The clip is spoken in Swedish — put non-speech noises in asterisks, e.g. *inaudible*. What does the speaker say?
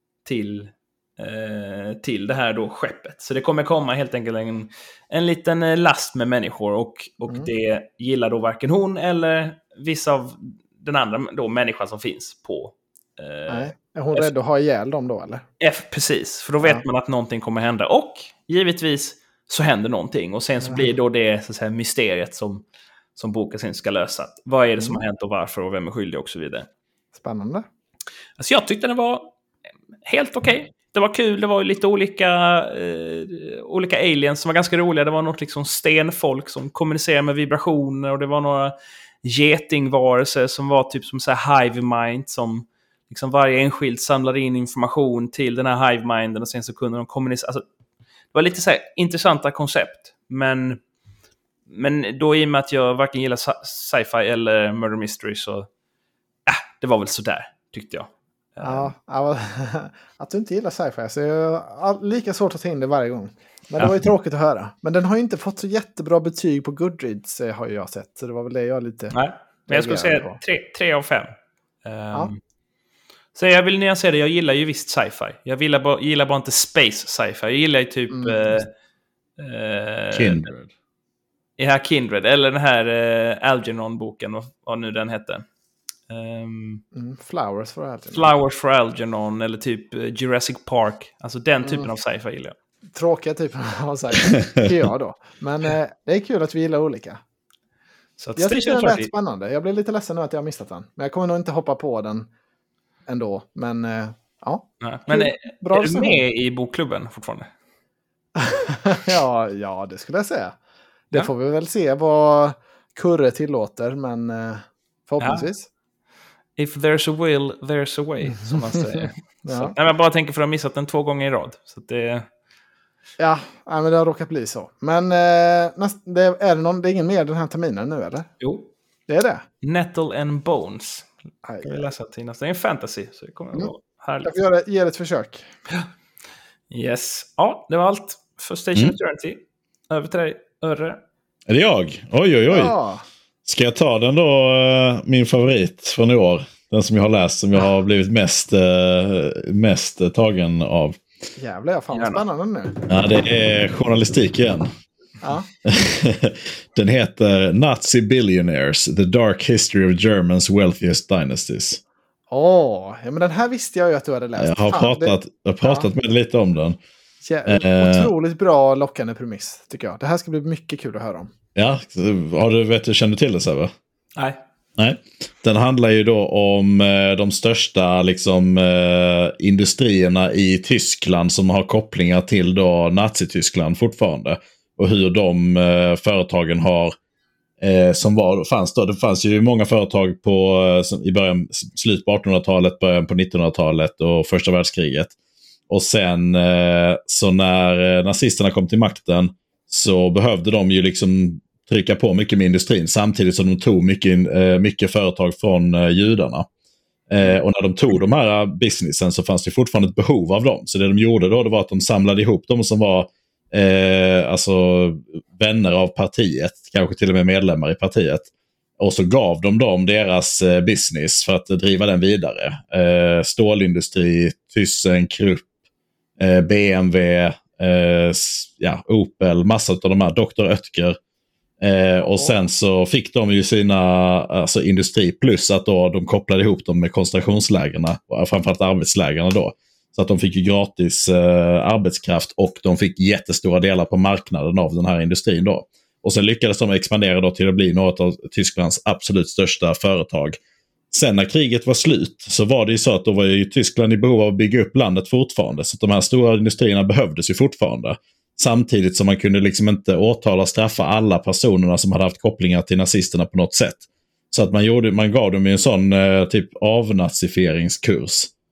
till Eh, till det här då skeppet. Så det kommer komma helt enkelt en, en liten eh, last med människor och, och mm. det gillar då varken hon eller vissa av den andra då människan som finns på... Eh, Nej. Är hon rädd att ha ihjäl dem då eller? F, precis, för då vet ja. man att någonting kommer hända. Och givetvis så händer någonting och sen så ja. blir då det så att säga, mysteriet som, som boken sen ska lösa. Vad är det mm. som har hänt och varför och vem är skyldig och så vidare. Spännande. Alltså jag tyckte den var helt okej. Okay det var kul, det var lite olika, eh, olika aliens som var ganska roliga. Det var något liksom stenfolk som kommunicerade med vibrationer och det var några getingvarelser som var typ som så här hive mind som liksom varje enskild samlade in information till den här hive minden och sen så kunde de kommunicera. Alltså, det var lite så här intressanta koncept. Men, men då i och med att jag varken gillar sci-fi eller murder mystery så... Äh, det var väl sådär, tyckte jag. Ja, *laughs* att du inte gillar sci-fi. Så jag har lika svårt att ta in det varje gång. Men det var ju tråkigt att höra. Men den har ju inte fått så jättebra betyg på Goodreads eh, har jag sett. Så det var väl det jag lite... Nej, men jag skulle säga tre, tre av fem. Um, ja. Så jag vill nyansera det. Jag gillar ju visst sci-fi. Jag gillar bara, gillar bara inte space sci-fi. Jag gillar ju typ... Mm. Uh, uh, Kindred. Ja, Kindred. Eller den här uh, Algernon-boken, vad nu den hette. Um, mm, Flowers for Algernon. Flowers for Algernon eller typ uh, Jurassic Park. Alltså den typen mm. av sci-fi gillar jag. Tråkiga typen av sci-fi, *laughs* jag då. Men uh, det är kul att vi gillar olika. Så att jag tycker den är rätt spännande. Jag blir lite ledsen nu att jag har missat den. Men jag kommer nog inte hoppa på den ändå. Men uh, ja. Nej, men är, Bra är du med i bokklubben fortfarande? *laughs* ja, ja, det skulle jag säga. Det ja. får vi väl se vad Kurre tillåter, men förhoppningsvis. If there's a will, there's a way, som man säger. *laughs* ja. så, nej, jag bara tänker för att ha missat den två gånger i rad. Så det... Ja, men det har råkat bli så. Men eh, näst, det, är, det någon, det är ingen mer den här terminen nu, eller? Jo. Det är det? Nettle and Bones. Aj, kan vi läsa till nästa. Det är en fantasy, så det kommer att mm. vara härligt. Jag får ge det ett försök. *gasps* Yes. Ja, det var allt för Station mm. Eternity. Över till dig, Örre. Är det jag? Oj, oj, oj. Ja. Ska jag ta den då, eh, min favorit från i år? Den som jag har läst, som jag har blivit mest, eh, mest tagen av. Jävlar, fan vad spännande nu. Ja, det är journalistik igen. Ja. *laughs* den heter Nazi Billionaires, The Dark History of Germans Wealthiest Dynasties. Åh, oh, ja, men den här visste jag ju att du hade läst. Jag har Fan, pratat, det... jag har pratat ja. med lite om den. Ja, eh. otroligt bra lockande premiss, tycker jag. Det här ska bli mycket kul att höra om. Ja, har du, vet du, känner till det Sebbe? Nej. Nej. Den handlar ju då om eh, de största liksom, eh, industrierna i Tyskland som har kopplingar till då Nazityskland fortfarande. Och hur de eh, företagen har, eh, som var, fanns då, det fanns ju många företag på, eh, i början, slut på 1800-talet, början på 1900-talet och första världskriget. Och sen eh, så när nazisterna kom till makten så behövde de ju liksom trycka på mycket med industrin samtidigt som de tog mycket, eh, mycket företag från eh, judarna. Eh, och när de tog de här eh, businessen så fanns det fortfarande ett behov av dem. Så det de gjorde då det var att de samlade ihop de som var eh, alltså vänner av partiet, kanske till och med medlemmar i partiet. Och så gav de dem deras business för att driva den vidare. Eh, stålindustri, Thyssen, Krupp, BMW, eh, ja, Opel, massa av de här, Dr. Oetker. Eh, och sen så fick de ju sina alltså industri plus att då de kopplade ihop dem med koncentrationslägren, framförallt arbetslägren då. Så att de fick ju gratis eh, arbetskraft och de fick jättestora delar på marknaden av den här industrin då. Och sen lyckades de expandera då till att bli något av Tysklands absolut största företag. Sen när kriget var slut så var det ju så att då var ju Tyskland i behov av att bygga upp landet fortfarande. Så de här stora industrierna behövdes ju fortfarande. Samtidigt som man kunde liksom inte åtala och straffa alla personerna som hade haft kopplingar till nazisterna på något sätt. Så att man, gjorde, man gav dem en sån eh, typ avnazifieringskurs.